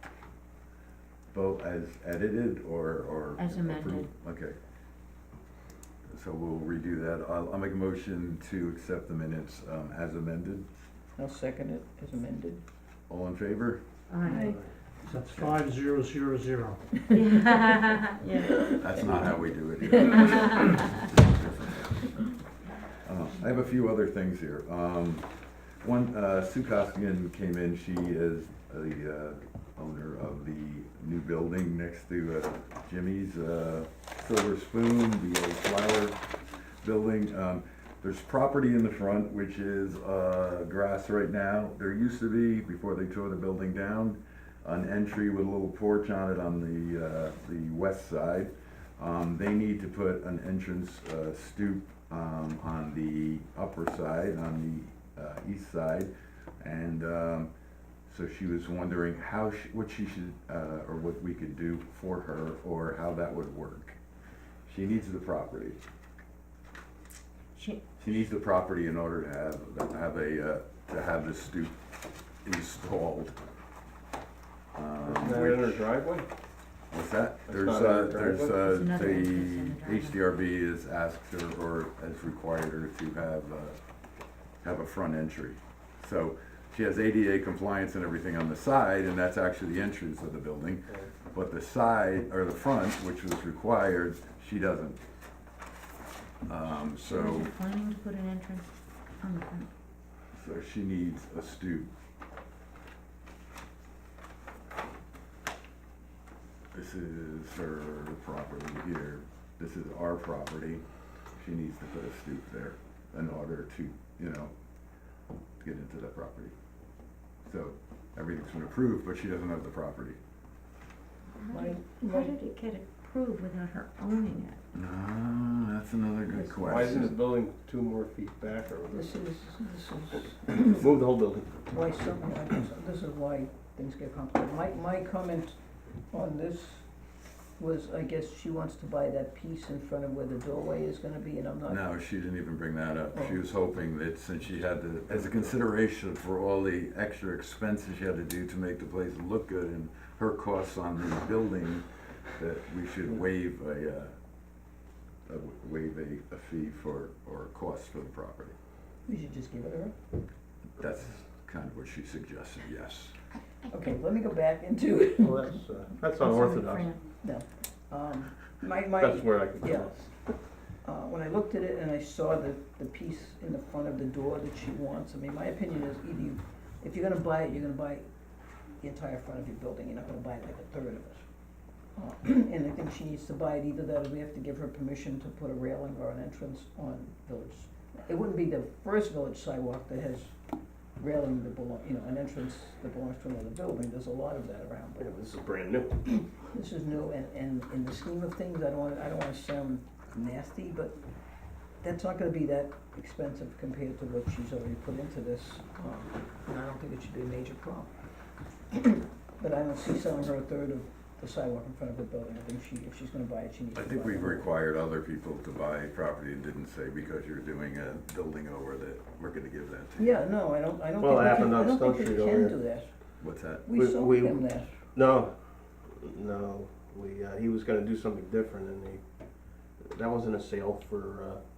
vote as edited or, or? As amended. approve? Okay. So we'll redo that. I'll, I'll make a motion to accept the minutes, um, as amended. I'll second it as amended. All in favor? Aye. So that's five zero zero zero. Yeah, yeah. That's not how we do it here. Uh, I have a few other things here. Um, One, uh, Sue Costigan came in, she is the uh, owner of the new building next to uh, Jimmy's uh, Silver Spoon, the old flower building. Um, There's property in the front which is uh, grass right now. There used to be, before they tore the building down, an entry with a little porch on it on the, uh, the west side. Um, they need to put an entrance, uh, stoop, um, on the upper side, on the, uh, east side. And, um, so she was wondering how she, what she should, uh, or what we could do for her, or how that would work. She needs the property. She, She needs the property in order to have, to have a, uh, to have the stoop installed. Um, Isn't that in her which- driveway? What's that? That's There's, not uh, in the there's, driveway? uh, There's another entrance in the the driveway. HDRB has asked her, or has required her to have, uh, have a front entry. So she has ADA compliance and everything on the side, and that's actually the entrance of the building. But the side, or the front, which was required, she doesn't. Um, she so, wasn't planning to put an entrance on the front. so she needs a stoop. This is her property here, this is our property, she needs to put a stoop there in order to, you know, get into that property. So, everything's been approved, but she doesn't have the property. How Right, did, how right. did it get approved without her owning it? No, Ah, that's another good question. Why isn't the building two more feet back or This whatever? is, this is Move the whole building. why something like this, this is why things get complicated. My, my comment on this was, I guess she wants to buy that piece in front of where the doorway is gonna be, and I'm not. No, she didn't even bring that up. She Oh. was hoping that since she had to, as a consideration for all the extra expenses she had to do to make the place look good and her costs on the building, that we should waive a, uh, a w- waive a, a fee for, or a cost for the property. We should just give it her. That's kind of what she suggested, yes. Okay, let me go back into it. Well, that's, uh, that's Sorry, unorthodox. Fran. Um, my, my. That's where I can Yeah. tell. Uh, when I looked at it and I saw the, the piece in the front of the door that she wants, I mean, my opinion is either you, if you're gonna buy it, you're gonna buy the entire front of your building, you're not gonna buy like a third of it. Uh, And I think she needs to buy it, either that or we have to give her permission to put a railing or an entrance on village. It wouldn't be the first village sidewalk that has railing that belong, you know, an entrance that belongs to another building, there's a lot of that around, but Yeah, this is brand new. this is new, and, and in the scheme of things, I don't want, I don't wanna sound nasty, but that's not gonna be that expensive compared to what she's already put into this, um, and I don't think it should be a major problem. But I don't see selling her a third of the sidewalk in front of her building, I think she, if she's gonna buy it, she needs I to think buy we've it. required other people to buy property and didn't say because you're doing a building over that, we're gonna give that to you. Yeah, no, I don't, I don't think we Well, it can, happened I on don't think Stone we Street over can here. do that, What's that? we We- sold we- him that, No, no, we, uh, he was gonna do something different and he, that wasn't a sale for, uh,